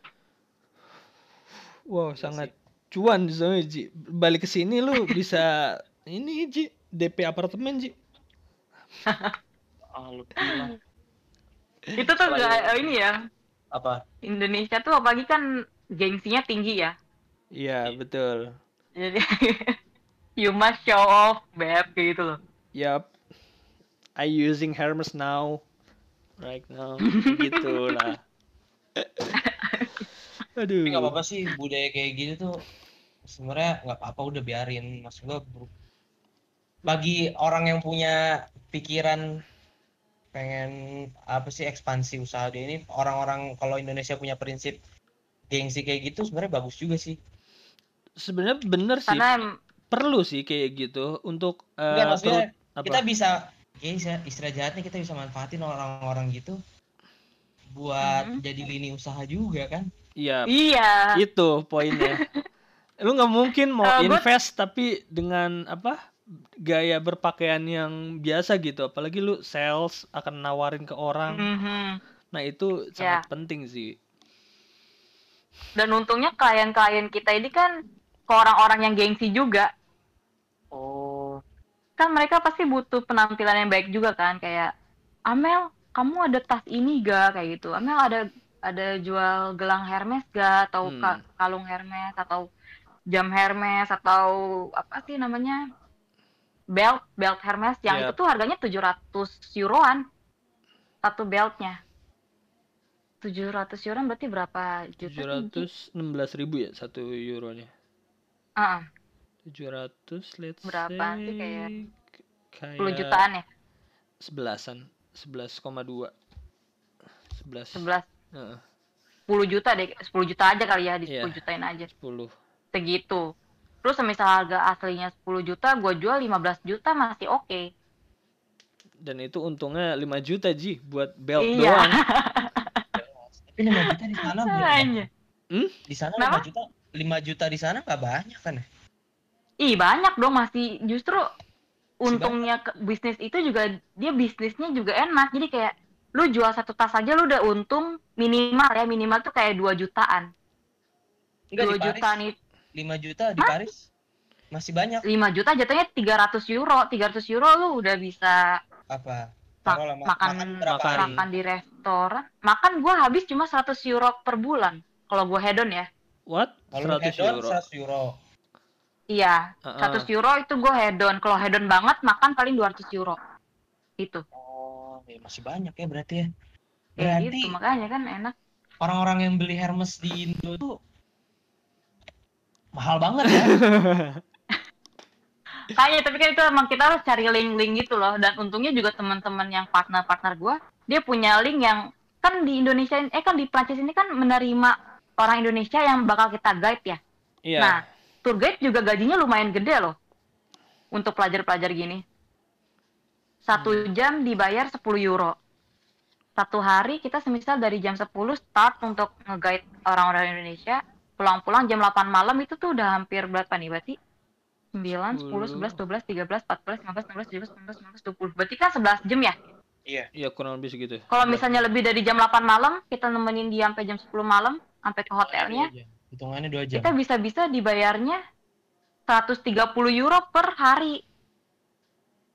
Wow, Iya sangat cuan soalnya Ji. Balik ke sini lu bisa ini Ji, DP apartemen Ji. Ah. Itu tuh gak, ini ya. Apa? Indonesia tuh apalagi kan gengsinya tinggi ya. Iya, betul. Jadi you must show off, beb, kayak gitu loh. Yup. I using Hermes now. Right now. gitu lah. Aduh. Tapi nggak apa-apa sih budaya kayak gitu tuh sebenarnya nggak apa-apa udah biarin maksud gua bro. bagi orang yang punya pikiran pengen apa sih ekspansi usaha dia ini orang-orang kalau Indonesia punya prinsip gengsi kayak gitu sebenarnya bagus juga sih Sebenarnya bener sih. Karena Perlu sih kayak gitu untuk eh, Enggak, maksudnya apa? kita bisa ya istilah, jahatnya kita bisa manfaatin orang-orang gitu buat Mhm. jadi lini usaha juga kan Iya, iya. itu poinnya. Lu nggak mungkin mau gua- invest tapi dengan apa gaya berpakaian yang biasa gitu. Apalagi lu sales akan nawarin ke orang. Mhm. Nah itu sangat penting sih. Dan untungnya klien-klien kita ini kan ke orang-orang yang gengsi juga. oh Kan mereka pasti butuh penampilan yang baik juga kan. Kayak, Amel, kamu ada tas ini gak? Kayak gitu. Amel ada ada jual gelang Hermes gak? Atau Hmm. ka- kalung Hermes? Atau jam Hermes? Atau apa sih namanya? Belt, belt Hermes. Yang Yap. itu tuh harganya 700 euroan. Satu beltnya. 700 euroan berarti berapa juta? sih, Ji? 716 ribu ya satu euronya. Heeh. 700 let's Berapa say sih kayak kayak 10 jutaan ya? sebelasan 11,2 11 11 Heeh, 10 juta deh 10 juta aja kali ya di Iya. 10 jutain aja 10 segitu terus misal harga aslinya 10 juta gue jual 15 juta masih oke dan itu untungnya 5 juta Ji buat belt Iya. doang tapi 5 juta di sana berapa? Makanya. di sana? 5 juta 5 juta di sana nggak banyak kan ya? Ih banyak dong masih justru untungnya ke bisnis itu juga dia bisnisnya juga enak. Jadi kayak lu jual satu tas aja lu udah untung minimal ya minimal tuh kayak 2 jutaan. Enggak 2 di Paris. jutaan itu 5 juta di Paris. Masih banyak. 5 juta jatuhnya 300 euro. 300 euro lu udah bisa apa? Ma- makan- makan. makan di restoran. Makan gua habis cuma 100 euro per bulan kalau gua hedon ya What? Kalau 100 hedon euro. 100 euro. iya Heeh. 100 euro itu gua hedon kalau hedon banget makan paling 200 euro itu Oh, ya masih banyak ya berarti ya. Berarti gitu makanya kan enak orang-orang yang beli Hermes di Indo tuh mahal banget ya. Kayaknya tapi kan itu emang kita harus cari link-link gitu loh dan untungnya juga teman-teman yang partner-partner gua dia punya link yang kan di Indonesia eh kan di Prancis ini kan menerima orang Indonesia yang bakal kita guide ya. Iya. Nah, tour guide juga gajinya lumayan gede loh untuk pelajar-pelajar gini. Satu Hmm. jam dibayar 10 euro. Satu hari kita semisal dari jam 10 start untuk nge-guide orang-orang Indonesia, pulang-pulang jam 8 malam itu tuh udah hampir berapa nih berarti? 9, 10, 11, 12, 13, 14, 15, 16, 17, 19, 19, 20. Berarti kan 11 jam ya? Iya. Iya kurang lebih segitu. Kalau misalnya lebih dari jam 8 malam, kita nemenin dia sampai jam 10 malam, sampai ke hotelnya, Dua jam. Hitungannya 2 jam. kita bisa-bisa dibayarnya 130 euro per hari.